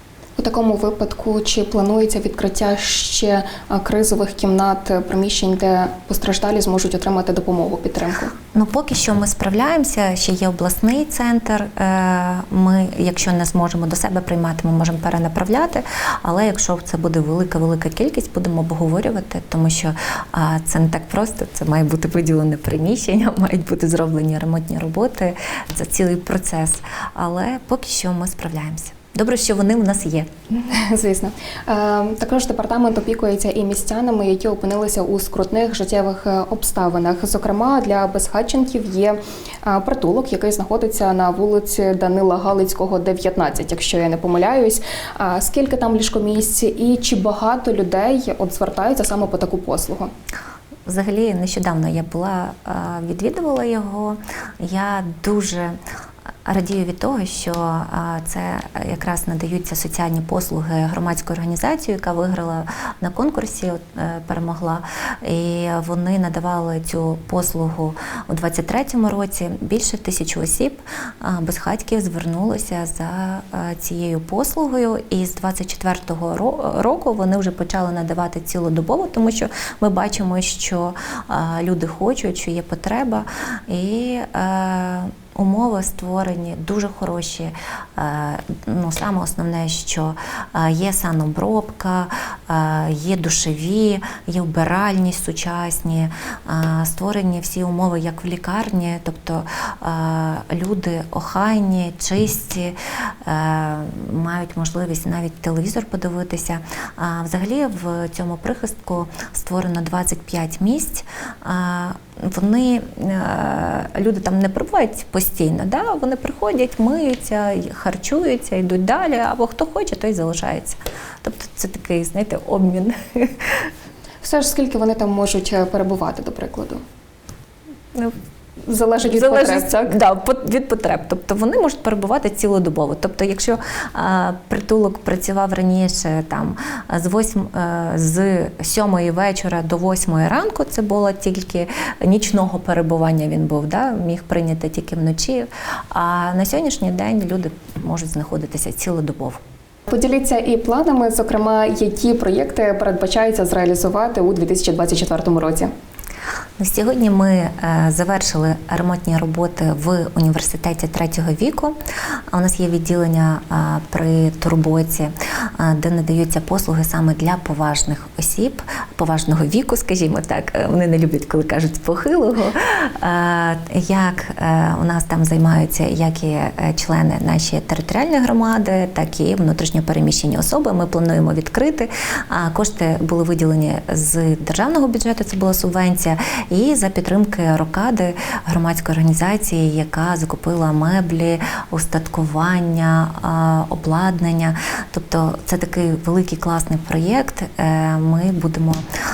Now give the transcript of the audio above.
У такому випадку чи планується відкриття ще кризових кімнат е, приміщень, де постраждалі зможуть отримати допомогу, підтримку? Ну, поки що ми справляємося. Ще є обласний центр. Е, Ми, якщо не зможемо до себе приймати, ми можемо перенаправляти. Але якщо це буде велика велика кількість, будемо обговорювати, тому що це не так просто. Це має бути виділене приміщення, мають бути зроблені ремонтні роботи. Це цілий процес. Але поки що ми справляємося. Добре, що вони у нас є. Звісно, Е, також департамент опікується і містянами, які опинилися у скрутних життєвих е, обставинах. Зокрема, для безхатченків є е, притулок, який знаходиться на вулиці Данила Галицького, 19, якщо я не помиляюсь. Скільки там ліжкомісць і чи багато людей от звертаються саме по таку послугу? Взагалі, нещодавно я була відвідувала його. Я дуже радію від того, що це якраз надаються соціальні послуги громадської організації, яка виграла на конкурсі, е, перемогла. І вони надавали цю послугу у 23-му році. Більше тисячі осіб безхатьків звернулося за е, цією послугою. І з 24-го року вони вже почали надавати цілодобово, тому що ми бачимо, що люди хочуть, що є потреба, і е, умови створені дуже хороші. Е, ну, саме основне, що е, є санобробка, е, є душеві, є вбиральні сучасні, створені всі умови, як в лікарні, тобто люди охайні, чисті, мають можливість навіть телевізор подивитися. Взагалі в цьому прихистку створено 25 місць. Вони е, люди там не прибувають постійно, да? вони приходять, миються, харчуються, йдуть далі, або хто хоче, той залишається. Тобто це такий, знаєте, обмін. Все ж скільки вони там можуть е, перебувати, до прикладу? Залежить від Залежить потреб, так? Да, від потреб. Тобто вони можуть перебувати цілодобово. Тобто, якщо а, притулок працював раніше там з 8, е, з 7 вечора до 8 ранку, це було тільки нічного перебування. Він був, да, міг прийняти тільки вночі. А на сьогоднішній день люди можуть знаходитися цілодобово. Поділіться і планами, зокрема, які проєкти передбачається зреалізувати у 2024 році. Ну, Сьогодні ми е, завершили ремонтні роботи в університеті третього віку. А У нас є відділення е, при турботі, е, де надаються послуги саме для поважних осіб, поважного віку, скажімо так. Вони не люблять, коли кажуть похилого. Як у нас там займаються як і члени нашої територіальної громади, так і внутрішньо переміщені особи. Ми плануємо відкрити. А кошти були виділені з державного бюджету. Це була субвенція, і за підтримки Рокади громадської організації, яка закупила меблі, устаткування, обладнання. Тобто, це такий великий класний проєкт. Е, Ми будемо